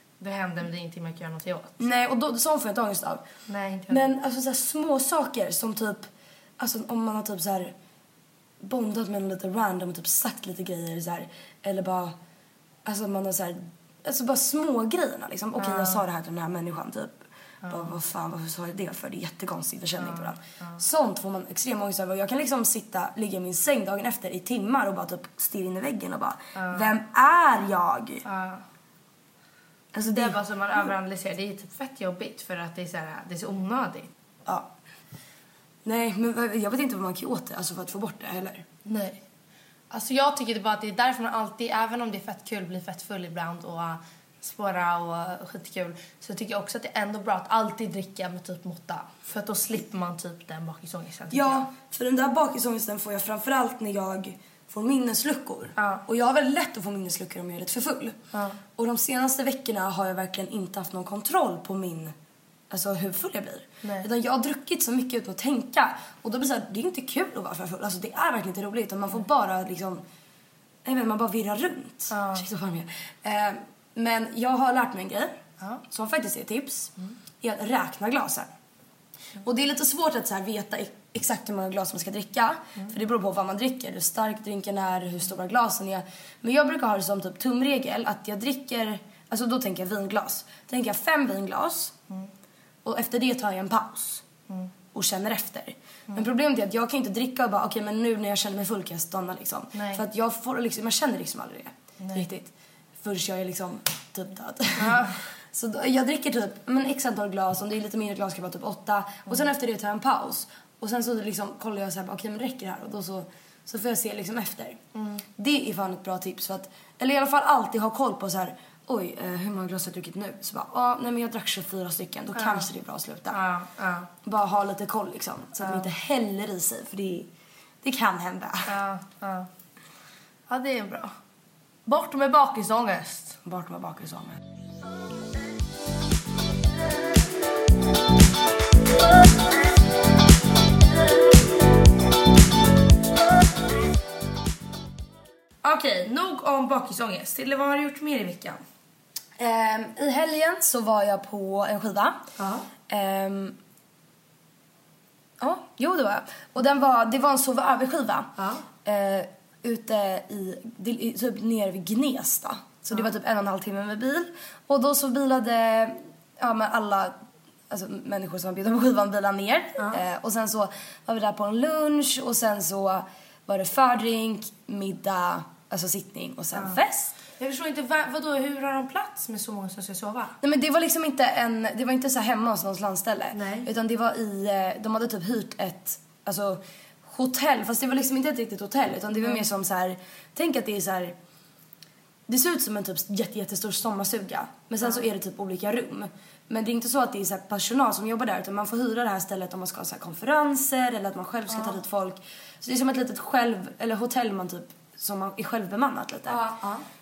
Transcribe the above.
Det hände men det är ingenting man kan göra någonting åt. Nej, och då, sån får jag inte ångest av. Nej, inte jag. Men alltså så här, små saker som typ, alltså om man har typ så här bondat med någon lite random och typ sagt lite grejer så här, eller bara, alltså man har så här, alltså bara små grejerna liksom. Okej, jag sa det här till den här människan typ. Bara, vad fan, varför sa jag det för? Det är jättekonstigt, jag känner inte varandra. Sånt får man extrem ångest över. Och Jag kan liksom sitta, ligga i min säng dagen efter i timmar och bara typ stirra in i väggen och bara, vem är jag? Alltså Det är bara så man överanalyserar. Det är typ fett jobbigt för att det är så, här, det är så onödigt. Ja. Nej, men jag vet inte vad man kan göra åt det, alltså för att få bort det heller. Nej. Alltså jag tycker det bara att det är därför man alltid, även om det är fett kul, blir fett full ibland och uh, spåra och uh, skitkul. Så tycker jag också att det är ändå bra att alltid dricka med typ måtta. För att då slipper man typ den bakisångesten. tycker Ja, för den där bakisångesten får jag framförallt när jag får minnesluckor. Ja. Och jag har väldigt lätt att få minnesluckor om jag är lite för full. Ja. Och de senaste veckorna har jag verkligen inte haft någon kontroll på min, alltså hur full jag blir. Nej. Utan jag har druckit så mycket utan att tänka. Och då blir det så här, det är inte kul att vara för full. Alltså det är verkligen inte roligt. Utan man får bara liksom, jag vet, man bara virrar runt. Ja. Shit, vad fan jag är. eh, Men jag har lärt mig en grej. Ja. Mm. Som faktiskt är ett tips. Är att räkna glasen. Och det är lite svårt att så här veta e- exakt hur många glas man ska dricka. För det beror på vad man dricker, hur stark drinken är, hur stora glasen är. Men jag brukar ha det som typ tumregel att jag dricker, alltså då tänker jag vinglas. Tänker jag fem vinglas och efter det tar jag en paus. Och känner efter. Men problemet är att jag kan inte dricka och bara okej men nu när jag känner mig full kan jag stanna liksom. Nej. För att jag får liksom, jag känner liksom aldrig det. Riktigt. Förrän jag är liksom typ död. Ja. Så då, jag dricker typ men x antal glas, om det är lite mindre glas kan det vara typ åtta. Och Mm. sen efter det tar jag en paus. Och sen så liksom kollar jag så här, bara, okej men räcker det här? Och då så, så får jag se liksom efter. Mm. Det är fan ett bra tips för att, eller i alla fall alltid ha koll på så här, oj eh, hur många glas har jag druckit nu? Så bara, ah, nej men jag drack 24 stycken, då kanske det är bra att sluta. Ja, ja. Bara ha lite koll liksom, så att man inte häller i sig för det, det kan hända. Ja, ja. ja, det är bra. Bort med bakisångest. Bort med bakisången. Okej, nog om bakisångest. Eller vad har du gjort mer i veckan? Ehm, I helgen så var jag på en skiva. Ja. Ehm, ja, jo det var jag. Och den var, det var en sova över-skiva. Ja. Ehm, ute i, det- i- typ nere vid Gnesta. Så det var typ en och en halv timme med bil. Och då så bilade ja, men alla alltså, människor som var bjudna på skivan bilade ner. Ehm, och sen så var vi där på en lunch och sen så var det fördrink, middag, alltså sittning och sen fest. Jag förstår inte, va, vadå, hur har de plats med så många som ska sova? Nej men det var liksom inte en, det var inte så här hemma hos någons landställe. Nej. Utan det var i, eh, de hade typ hyrt ett, alltså hotell. Fast det var liksom inte ett riktigt hotell utan det var mer som så här, tänk att det är så här. Det ser ut som en typ jätte, jättestor sommarstuga. Men sen så är det typ olika rum. Men det är inte så att det är så här personal som jobbar där utan man får hyra det här stället om man ska ha så här konferenser eller att man själv ska ta dit folk. Så det är som ett litet själv, eller hotell man typ, som man är självbemannat lite. Ja, ja.